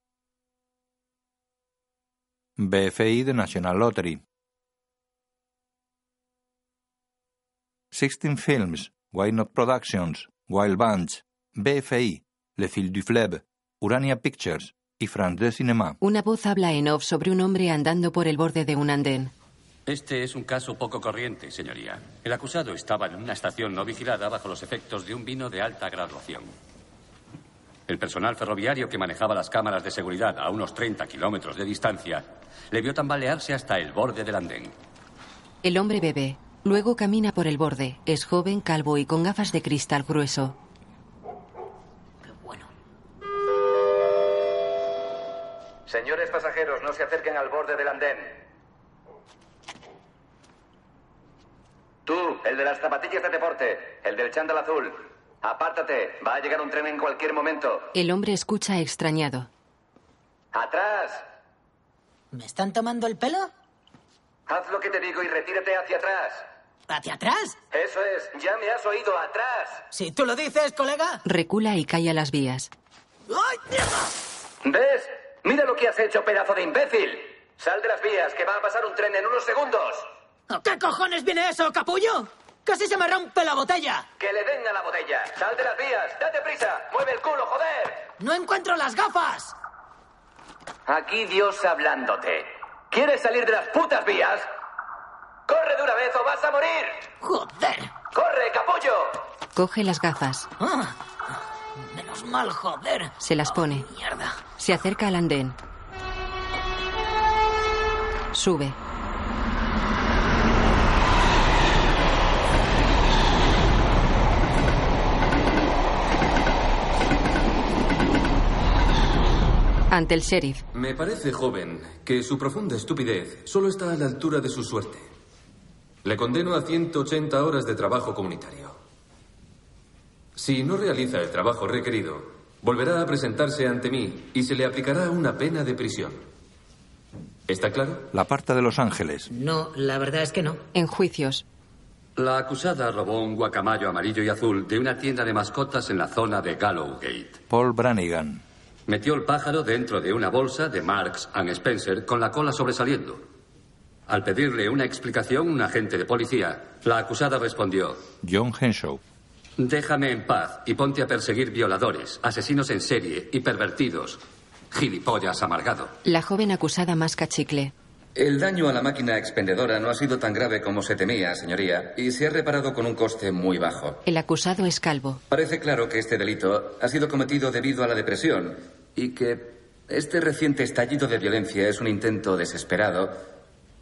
BFI de National Lottery. Sixteen Films, Why Not Productions, Wild Bunch, BFI, Le Fil du Fleb, Urania Pictures y France de Cinema. Una voz habla en off sobre un hombre andando por el borde de un andén. Este es un caso poco corriente, señoría. El acusado estaba en una estación no vigilada bajo los efectos de un vino de alta graduación. El personal ferroviario que manejaba las cámaras de seguridad a unos 30 kilómetros de distancia le vio tambalearse hasta el borde del andén. El hombre bebe. Luego camina por el borde. Es joven, calvo y con gafas de cristal grueso. Señores pasajeros, no se acerquen al borde del andén. Tú, el de las zapatillas de deporte, el del chándal azul, apártate, va a llegar un tren en cualquier momento. El hombre escucha extrañado. ¡Atrás! ¿Me están tomando el pelo? Haz lo que te digo y retírate hacia atrás. ¿Hacia atrás? Eso es, ya me has oído, atrás. Si tú lo dices, colega. Recula y cae a las vías. ¡Ay, mierda! ¿Ves? Mira lo que has hecho, pedazo de imbécil. Sal de las vías, que va a pasar un tren en unos segundos. ¿A ¿Qué cojones viene eso, capullo? ¡Casi se me rompe la botella! Que le den a la botella. Sal de las vías, date prisa, mueve el culo, joder. ¡No encuentro las gafas! Aquí Dios hablándote. ¿Quieres salir de las putas vías? Corre de una vez o vas a morir. ¡Joder! Corre, capullo. Coge las gafas. Ah, menos mal, joder. Se las pone. Ah, Mierda. Se acerca al andén. Sube. Ante el sheriff, Me parece, joven, que su profunda estupidez solo está a la altura de su suerte. Le condeno a 180 horas de trabajo comunitario. Si no realiza el trabajo requerido, volverá a presentarse ante mí y se le aplicará una pena de prisión. ¿Está claro? La Parta de Los Ángeles. No, la verdad es que no. en juicios, La acusada robó un guacamayo amarillo y azul de una tienda de mascotas en la zona de Gallowgate. Paul Branigan. Metió el pájaro dentro de una bolsa de Marks and Spencer con la cola sobresaliendo. Al pedirle una explicación, un agente de policía, la acusada respondió: John Henshaw. Déjame en paz y ponte a perseguir violadores, asesinos en serie y pervertidos. Gilipollas amargado. la joven acusada masca chicle. El daño a la máquina expendedora no ha sido tan grave como se temía, señoría, y se ha reparado con un coste muy bajo. El acusado es calvo. Parece claro que este delito ha sido cometido debido a la depresión y que este reciente estallido de violencia es un intento desesperado